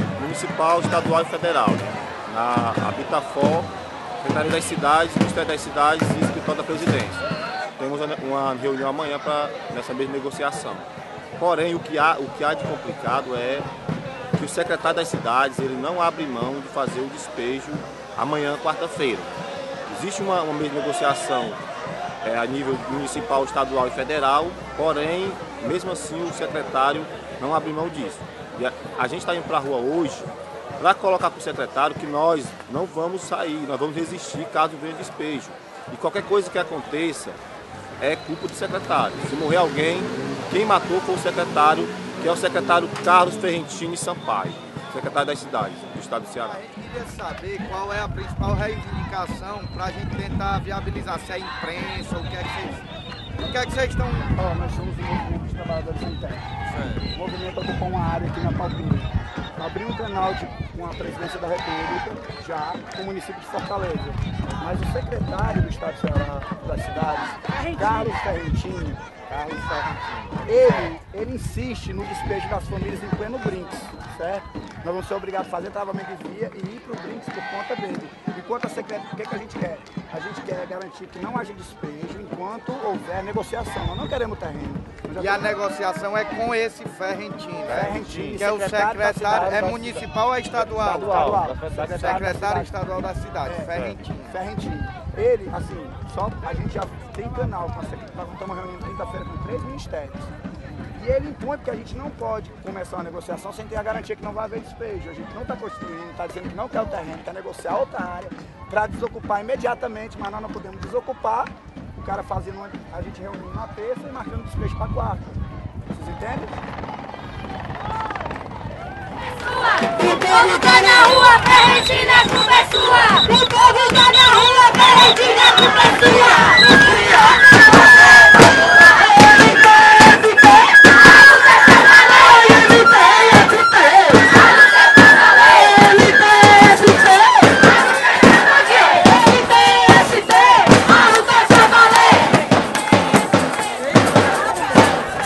municipal, estadual e federal, na Habitafor, Secretaria das Cidades, Ministério das Cidades e Escritório da Presidência. Temos uma reunião amanhã para nessa mesma negociação. Porém, o que, há, o que há de complicado é que o secretário das cidades ele não abre mão de fazer o despejo amanhã, quarta-feira. Existe uma, uma mesma negociação é, a nível municipal, estadual e federal, porém, mesmo assim, o secretário não abre mão disso. E a, a gente está indo para a rua hoje para colocar para o secretário que nós não vamos sair, nós vamos resistir caso venha despejo. E qualquer coisa que aconteça é culpa do secretário. Se morrer alguém, quem matou foi o secretário, que é o secretário Carlos Ferrentini Sampaio, secretário das cidades do estado do Ceará. Eu queria saber qual é a principal reivindicação para a gente tentar viabilizar, se é a imprensa, o que é que vocês... O que é que vocês estão... Ó, nós somos o movimento dos trabalhadores sem terra. O movimento ocupou uma área aqui na Palpinha abrir um canal de, com a presidência da República, já com o município de Fortaleza. Mas o secretário do Estado de Ceará, das cidades, Carlos Ferrentini, Carlos Ferrentini, ele, ele insiste no despejo das famílias em pleno Brinks, certo? Nós vamos ser obrigados a fazer travamento de via e ir para o Brinks por conta dele. Enquanto a secretaria, o que, é que a gente quer? A gente quer garantir que não haja despejo enquanto houver negociação. Nós não queremos terreno. E a negociação é com esse Ferrentini, né? Ferrentini, que é o secretário, é municipal ou é estadual? Estadual. Secretário estadual da cidade, É, Ferrentini. Ferrentini. Ele, assim, só a gente já tem canal, com a secre- nós estamos reunindo quinta-feira com três ministérios. E ele impõe porque a gente não pode começar uma negociação sem ter a garantia que não vai haver despejo. A gente não está construindo, está dizendo que não quer o terreno, quer negociar outra área para desocupar imediatamente, mas nós não podemos desocupar. O cara fazendo uma, a gente reunindo na terça e marcando despejo para quarta. Vocês entendem? O povo tá na rua, Ferrentina, a culpa é sua! O povo tá na rua, Ferrentina, a culpa é sua!